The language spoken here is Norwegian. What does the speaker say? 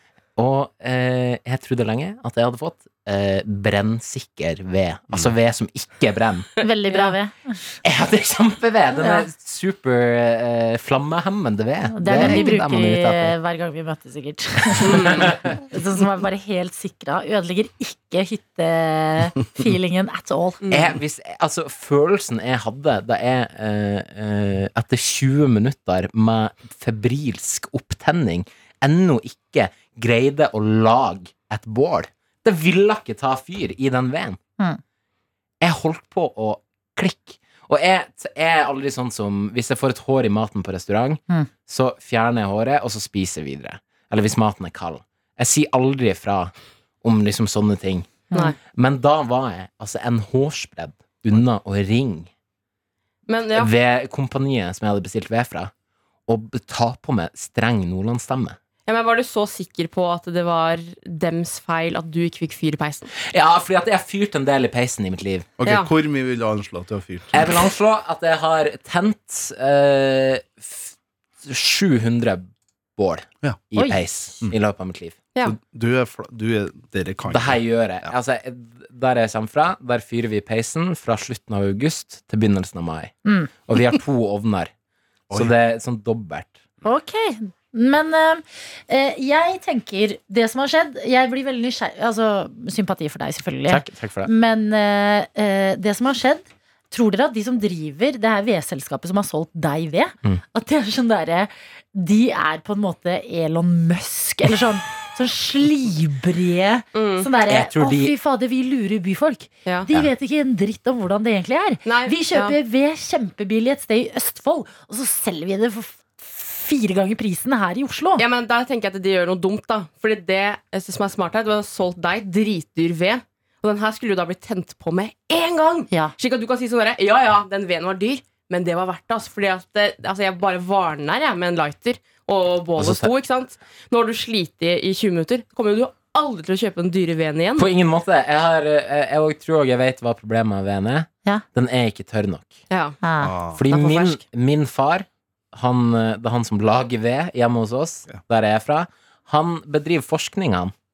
Og eh, jeg trodde lenge at jeg hadde fått eh, brennsikker ved. Altså ved som ikke brenner. Veldig bra ved. Jeg hadde kjempeved. Den Ja. der super eh, flammehemmende ved. Det er den vi ikke bruker man er ute eh, etter. hver gang vi møtes, sikkert. sånn som er bare helt sikra. Ødelegger ikke hyttefeelingen at all. Jeg, hvis, altså, følelsen jeg hadde da jeg eh, eh, etter 20 minutter med febrilsk opptenning ennå ikke greide å lage et bål Det ville ikke ta fyr i den veden. Mm. Jeg holdt på å klikke. Og jeg, jeg er aldri sånn som Hvis jeg får et hår i maten på restaurant, Mm. så fjerner jeg håret, og så spiser jeg videre. Eller hvis maten er kald. Jeg sier aldri fra om liksom sånne ting. Nei. Men da var jeg altså en hårsbredd unna å ringe Men ja, ved kompaniet som jeg hadde bestilt ved fra, og b- ta på meg streng nordlandsstemme. Ja, men Var du så sikker på at det var dems feil at du ikke fikk fyr i peisen? Ja, fordi at jeg har fyrt en del i peisen i mitt liv. Ok, Ja. Hvor mye vil du anslå at du har fyrt? Jeg vil anslå at jeg har tent eh, f- 700 bål Ja. i Oi. peis i løpet av mitt liv. Ja. Du er, fla- du er Dere kan Det her ikke. gjør jeg. Altså, jeg- der jeg kommer fra, der fyrer vi i peisen fra slutten av august til begynnelsen av mai. Mm. Og vi har to ovner, så Oi. det er sånn dobbelt. Ok. Men eh, eh, jeg tenker Det som har skjedd Jeg blir veldig nysgjerrig. Altså, sympati for deg, selvfølgelig. Takk, takk for det. Men eh, eh, det som har skjedd Tror dere at de som driver det her vedselskapet som har solgt deg ved, Mm. at det er sånn derre De er på en måte Elon Musk, eller sånn Sånn slibrige Sånn derre Jeg Å, tror de- fy fader, vi lurer byfolk. Mm. Ja. De vet ikke en dritt om hvordan det egentlig er. Nei, vi kjøper ved kjempebillig et sted i Østfold, og så selger vi det for f- fire ganger prisen her i Oslo. Ja, men Der tenker jeg at de gjør noe dumt. da Fordi det eh, som er smart her, Du har solgt deg dritdyr ved, og den her skulle jo da blitt tent på med én gang! Ja. Slik at du kan si sånn derre Ja ja, den veden var dyr, men det var verdt det. Altså, fordi at det, altså jeg bare varner jeg med en lighter og bål Altså, og sto. ikke sant Når du sliter i 20 minutter, kommer jo du aldri til å kjøpe den dyre veden igjen. På ingen måte. Jeg, har, eh, jeg og- tror også jeg vet hva problemet med veden er. Ja. Den er ikke tørr nok. Ja. Ah. Ah. Fordi Den er for min, fersk. min far, han, eh, det er han som lager ved hjemme hos oss, Ja. der jeg er fra, han bedriver forskning, han,